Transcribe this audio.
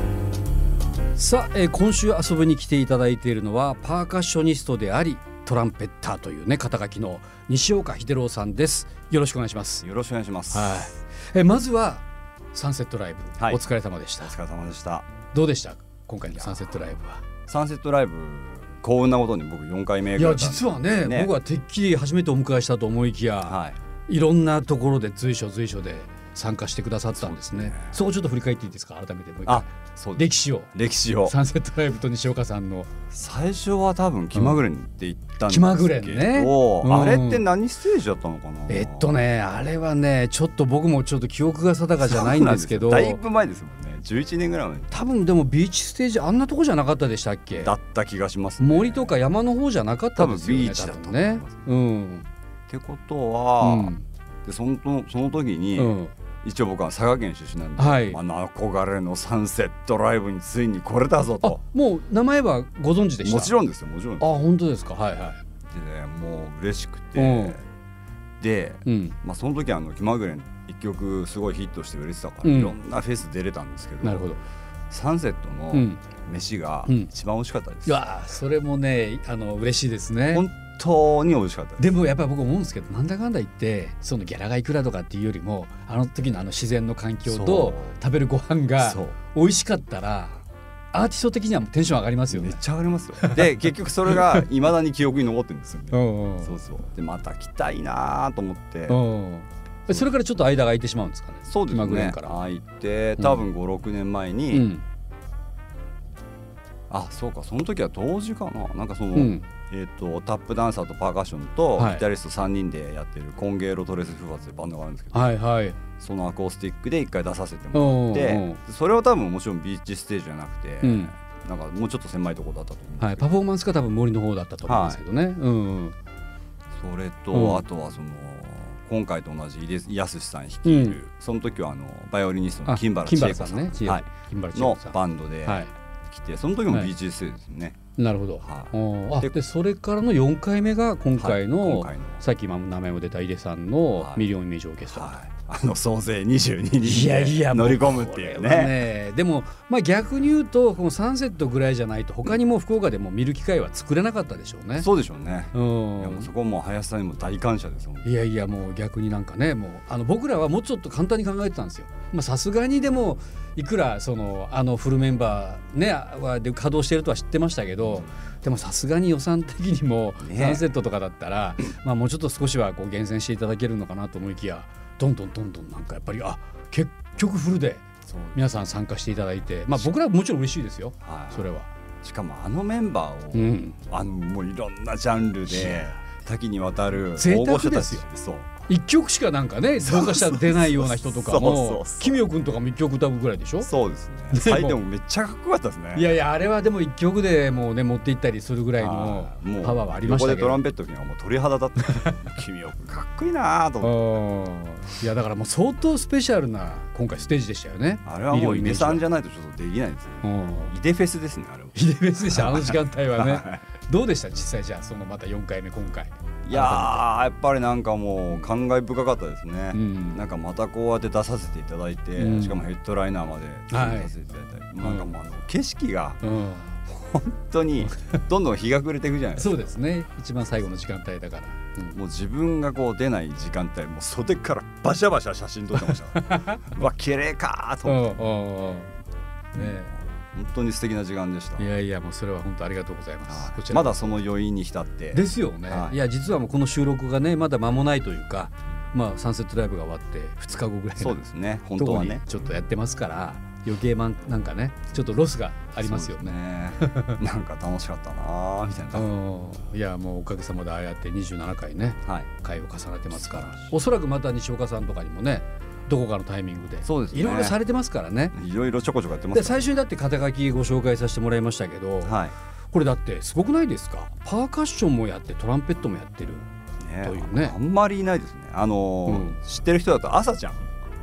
さあ、えー今週遊びに来ていただいているのはパーカッショニストでありトランペッターというね肩書きの西岡秀郎さんですよろしくお願いしますよろしくお願いします。はい、えーまずはサンセットライブ、はいお疲れ様でしたお疲れ様でした。どうでした今回のサンセットライブはサンセットライブ幸運なことに僕4回目いぐらやだったんです実よはね僕はてっきり初めてお迎えしたと思いきや、はいい、ろんなところで随所随所で参加してくださったんですねそこをちょっと振り返っていいですか改めてもう一回あそうです歴史を歴史をサンセットライブと西岡さんの最初は多分気まぐれにって言ったん気ですけど、まぐれねうんあれって何ステージだったのかな。えっとねあれはねちょっと僕もちょっと記憶が定かじゃないんですけどそうなんですよだいぶ前ですもんね。11年ぐらい前多分でもビーチステージあんなとこじゃなかったでしたっけだった気がします、ね。森とか山の方じゃなかったですよね多分ビーチだったと思いねますうんってことは、でそのその時に、うんうん一応僕は佐賀県出身なんで、はいあの憧れのサンセットライブについに来れたぞあと。もう名前はご存知でしたもちろんですよもちろんですよあ本当ですかはいはでねもう嬉しくて、うんで、いうんまあ、その時あの気まぐれの一曲すごいヒットして売れてたから、うんいろんなフェス出れたんですけどなるほどサンセットうのん飯がうん一番美味しかったです、いやそれもねあの嬉しいですね本当に美味しかったですでもやっぱり僕思うんですけどなんだかんだ言ってそのギャラがいくらとかっていうよりもあの時のあの自然の環境そとう食べるご飯がそう美味しかったらアーティスト的にはもうテンション上がりますよめっね。ちゃ上がりますよ で結局それが未だに記憶に残ってるんですようねんうんそうそうでまた来たいなと思ってうんうんそれからちょっと間が空いてしまうんですかね。そうです気まぐれねから。開いて多分56年前うに、んあそうかその時は当時かななんかその、うんえー、とタップダンサーとパーカッションとはいギタリスト3人でやってるコンゲーロトレスフーバーズというバンドがあるんですけど、はいはい。そのアコースティックで1回出させてうもんらうって、んそれは多分もちろんビーチステージじゃなくて、うんなんかもうちょっと狭いところだったと思うんですはいパフォーマンスが多分森の方だったと思うんですけどね。うんけど、それと、うんあとはその今回と同じ入江康さん率いうる、んその時はあのバイオリニストあの金原金千原恵さ子んさねん。千恵はい金原千恵の子さん。バンドではい。来て、その時もビーチステージですね、なるほど。はいうんあででそれからの4回目が今回の、はい今回のさっき今名前も出た井出さんの「はいミリオンイメージオーケストラ」はい、あの総勢22人いやいやで乗り込むっていうこれねはでも、まあ、逆に言うとこのサンセットぐらいじゃないと他にも福岡でも見る機会は作れなかったでしょうね。そうでしょうね、ういやもうんそこはもう林さんにも大感謝ですもんいやいやもう逆になんかねもうあの僕らはもうちょっと簡単に考えてたんですよ。まあさすがにでもいくらそのあのフルメンバー、ね、はで稼働してるとは知ってましたけどでもさすがに予算的にもねサンセットとかだったら、まあもうちょっと少しはこう厳選していただけるのかなと思いきやどんどんどんどんなんかやっぱりあ結局フルでそう皆さん参加していただいて、まあ、僕らはもちろん嬉しいですよはいそれは。しかもあのメンバーを、うん、あのもういろんなジャンルいでや多岐にわたる贅大沢御所でたちすよそう一曲しかなんかねそう動画したら出ないような人とかそうそうもそう奇妙くんとかも一曲歌うぐらいでしょそうですねも最でもめっちゃかっこよかったですねいやいやあれはでも一曲でもうね持っていったりするぐらいのはいもうパワーはありまし横たでけトラどン。ペットの時はもう鳥肌だった君よくかっこいいなとう思ってんいやだからもう相当スペシャルな今回ステージでしたよね。あれはもう井出さんじゃ。ゃないとちょっとできないですねうん。井出フェスですねあれはひでべでしたあの時間帯はね。どうでした実際じゃあそのまた4回目今回。いやーやっぱりなんか もう感慨深かったですね、うん なんかまたこうやって出させていただいて、うんしかもヘッドライナーまではい出させていただいたり、なんかもうあの景色がうん。本当にどんどん日が暮れていくじゃない ですそかうですね一番最後の時間帯だから。うんもう自分がこう出ない時間帯もう袖からバシャバシャ写真撮ってましたから うわ綺麗かーとうん思っうんうんうんねえ。て本当に素敵な時間でしたいやいやもうそれは本当ありがとうございます。はこちいらまこだその余韻に浸ってそですよね。はいいや実はもうこの収録がねまだ間もないというか、まあサンセットライブが終わって2日後ぐらいそうのですね本と当こはにねちょっとやってますから余計まんなんかねちょっとロスがありますよね。そうですねなんか楽しかったなーみたいな、うんいやもうおかげさまでああやって27回ねはい回を重ねてますからおそらくまた西岡さんとかにもねどこかのタイミングでそうですねいろいろされてますからね。いろいろちょこちょこやってまですか最初にだって肩書きご紹介させてもらいましたけど、らはいこれだってすごくないですかパーカッションもやってトランペットもやってるねというねあんまりいないですね。あのーうん知ってる人だと朝ちゃん、